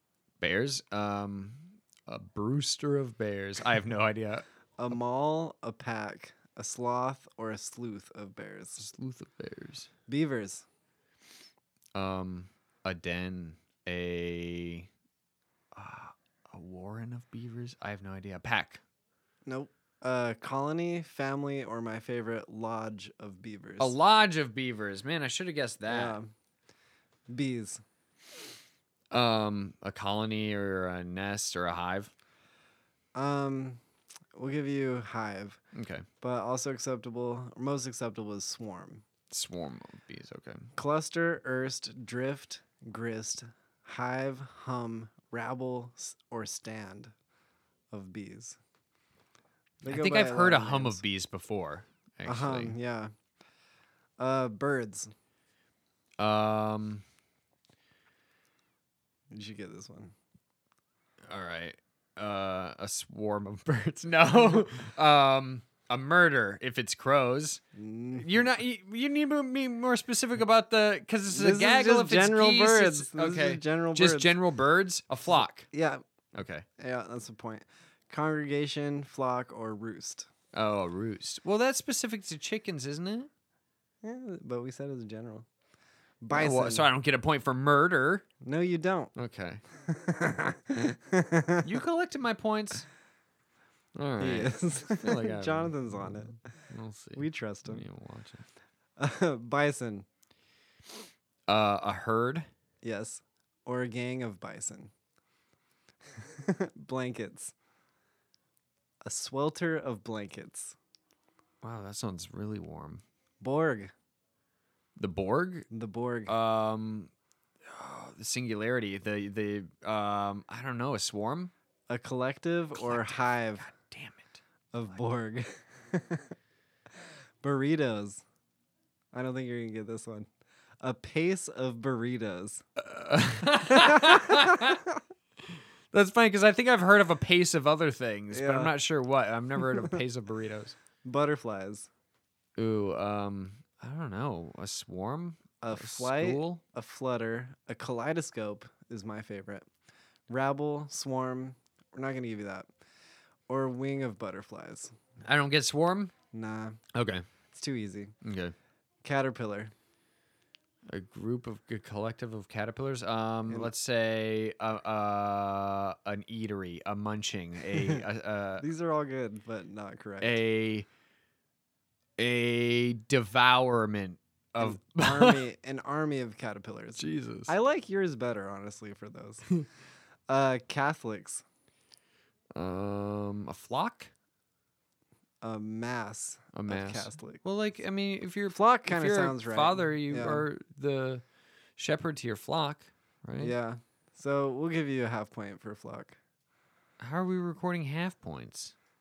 Bears. Um a brewster of bears. I have no idea. A mall, a pack, a sloth, or a sleuth of bears. Sleuth of bears. Beavers. Um, a den, a uh, a warren of beavers. I have no idea. A pack. Nope. A colony, family, or my favorite, lodge of beavers. A lodge of beavers. Man, I should have guessed Yeah. that. Bees. Um, a colony or a nest or a hive. Um, we'll give you hive, Okay. but also acceptable, most acceptable is swarm. Swarm of bees. Okay. Cluster, erst, drift, grist, hive, hum, rabble, s- or stand of bees. They I go think by I've heard a lot hum names. of bees before. A hum, Actually. yeah. Uh, birds. Um. Did you get this one? All right. Uh, a swarm of birds. No. um. A murder if it's crows. Mm. You're not. You, you need to be more specific about the because this is This a is gaggle just of it's general geese, birds. it's- This is okay, just general just birds. general birds. A flock. Yeah, Okay. yeah, that's the point. Congregation, flock, or roost. Oh, a roost. Well, that's specific to chickens, isn't it? Yeah, but we said it was general. Oh, Bison. well, so I don't get a point for murder. No, you don't. Okay. You collected my points. All right. He is. feel like I- Jonathan's on it. We'll see. We trust Don't him. even watch it. bison, Uh, a herd. yes, or a gang of bison. blankets. A swelter of blankets. Wow, that sounds really warm. Borg, The Borg. the Borg. Um, oh, the singularity. The the um. I don't know. A swarm. a collective, or collective. hive God damn it. of Borg. burritos. I don't think you're gonna get this one. A pace of burritos. That's funny because I think I've heard of a pace of other things, but Yeah. I'm not sure what. I've never heard of a pace of burritos. Butterflies. Ooh, um, I don't know. A swarm? A flight. school? a flutter, a kaleidoscope is my favorite. Rabble, swarm, we're not gonna give you that. Or wing of butterflies. I don't get swarm. Nah, Okay. it's too easy. Okay. Caterpillar, A group of a collective of caterpillars. Um, And- let's say uh, uh, an eatery, a munching, a a, a these are all good, but not correct. a a devourment of army, an army of caterpillars. Jesus. I like yours better, honestly, for those. uh, Catholics, Um, a flock, a mass, a of mass. Catholic. Well, like I mean, if you're Flock if kind of you're a sounds right. Father, you Yeah. are the shepherd to your flock, right? Yeah. So we'll give you a half point for flock. How are we recording half points?